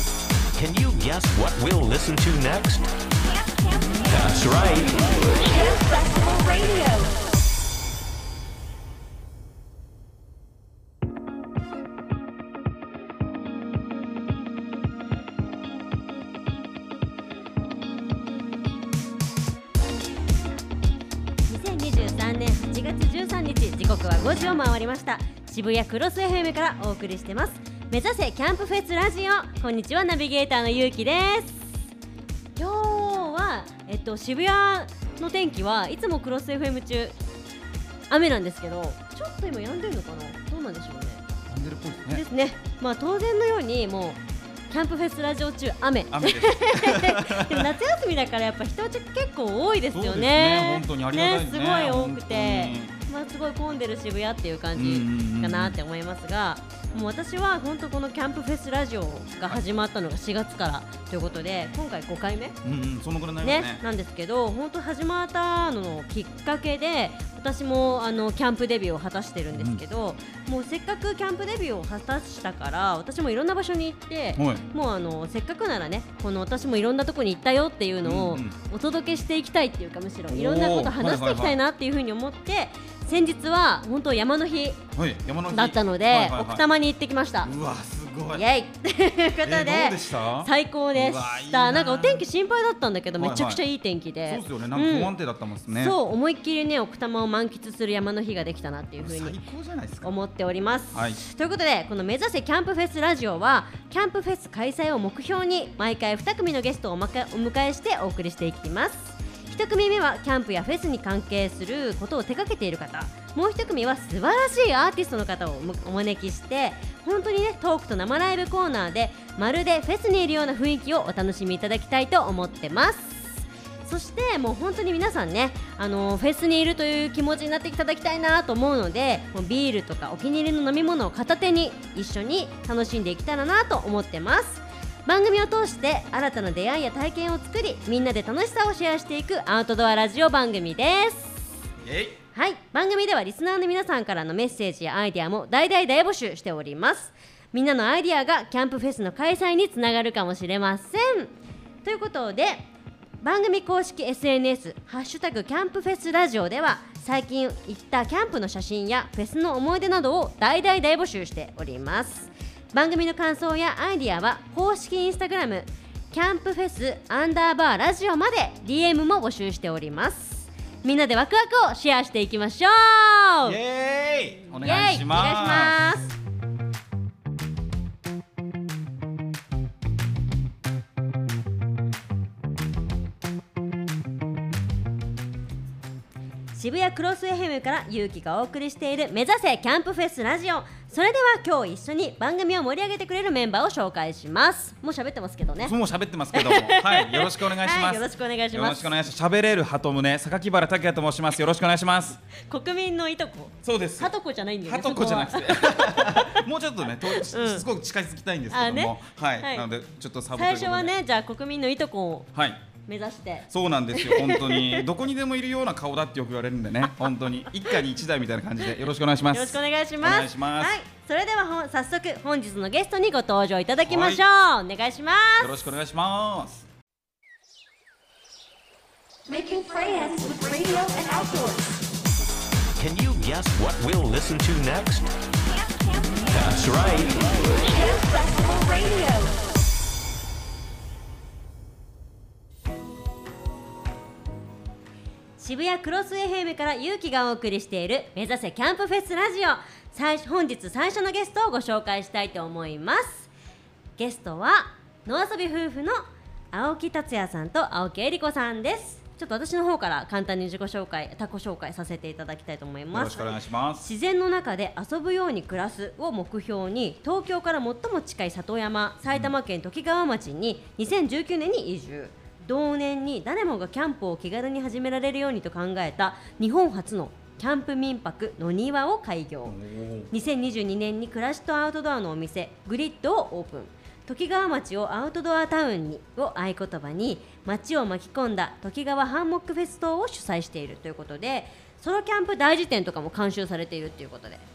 Can you guess what we'll listen to next? Camp, camp, camp, That's right. Jazz Festival Radio. 2023年8月13日時刻は5時を回りました渋谷クロス FM からお送りしてます目指せキャンプフェスラジオこんにちはナビゲーターのゆうきです今日はえっと渋谷の天気はいつもクロス FM 中雨なんですけどちょっと今止んでるのかなどうなんでしょうね飛んでるっぽいですでね。すねまあ当然のようにもうキャンプフェスラジオ中雨雨です。 でも夏休みだからやっぱ人結構多いですよそうですねね。本当にありがたいですねすごい多くて、まあすごい混んでる渋谷っていう感じかなって思いますが、もう私は本当このキャンプフェスラジオが始まったのが4月からということで、今回5回目。うんうん、そのぐらいになりねますね。なんですけど本当始まったののきっかけで私もあのキャンプデビューを果たしてるんですけど、もうせっかくキャンプデビューを果たしたから私もいろんな場所に行って、はいもうあのせっかくならねこの私もいろんなとこに行ったよっていうのをうんうんお届けしていきたいっていうかむしろおーいろんなこと話していきたいなっていうふうに思って、先日は本当山の日はい、山の日だったので、はいはいはい奥多摩に行ってきました。うわ、すごい。イエ イということで,、えーどうでした最高でうわいしいたななんかお天気心配だったんだけどはいめはいちゃくちゃいい天気で、そうですよね、なんか不安定だったもんですうんね。そう思いっきりね奥多摩を満喫する山の日ができたなっていうふう最に高じゃないですか。思っております、はいということでこの「目指せキャンプフェスラジオは」キャンプフェス開催を目標に毎回2組のゲストをおまかお迎えしてお送りしていきます1組目はキャンプやフェスに関係することを手掛けている方もう1組は素晴らしいアーティストの方をおむお招きして本当にねトークと生ライブコーナーでまるでフェスにいるような雰囲気をお楽しみいただきたいと思ってますそしてもう本当に皆さんねあのフェスにいるという気持ちになっていただきたいなと思うのでもうビールとかお気に入りの飲み物を片手に一緒に楽しんでいけたらなと思ってます番組を通して新たな出会いや体験を作りみんなで楽しさをシェアしていくアウトドアラジオ番組ですイエイはい番組ではリスナーの皆さんからのメッセージやアイデアも大々大募集しておりますみんなのアイデアがキャンプフェスの開催につながるかもしれませんということで番組公式 SNS「ハッシュタグキャンプフェスラジオ」では最近行ったキャンプの写真やフェスの思い出などを大々大募集しております番組の感想やアイデアは公式インスタグラムキャンプフェスアンダーバーラジオまで DM も募集しておりますみんなでワクワクをシェアしていきましょうイエイおお願いします。す渋谷クロス FM から勇気がお送りしている「目指せキャンプフェスラジオ」それでは今日一緒に番組を盛り上げてくれるメンバーを紹介しますもう喋ってますけどねもう喋ってますけども、はい、よろしくお願いします。はいよろしくお願いしますよろしくお願いします。喋れる鳩宗、榊原拓也と申します。よろしくお願いします。国民のいとこそうです。はとこじゃないんだよねハトコじゃなくそこはて、もうちょっとね、としうんすごく近づきたいんですけども、あねはい、はいなのでちょっとサボという最ことで初は、ねじゃあ国民のいとこをはい。目指してそうなんですよ、本当にどこにでもいるような顔だってよく言われるんでね、本当に一家に一台みたいな感じでよろしくお願いします。よろしくお願いします。お願いしますはい、それではほん早速本日のゲストにご登場いただきましょう。お願いしまよろしくお願いします。 Making plans with radio and outdoors. Can you guess what we'll listen to next? Camp, camp, camp, That's right. Jazz Festival Radio. す。渋谷クロス FM から勇気がお送りしている目指せキャンプフェスラジオ。最初本日最初のゲストをご紹介したいと思います。ゲストは野遊び夫婦の青木達也さんと青木恵理子さんです。ちょっと私の方から簡単に自己紹介、他己紹介させていただきたいと思います。よろしくお願いします。自然の中で遊ぶように暮らすを目標に東京から最も近い里山埼玉県ときがわ町に2019年に移住同年に誰もがキャンプを気軽に始められるようにと考えた日本初のキャンプ民泊の庭を開業2022年に暮らしとアウトドアのお店グリッドをオープンときがわ町をアウトドアタウンにを合言葉に町を巻き込んだときがわハンモックフェストを主催しているということでソロキャンプ大辞典とかも監修されているということで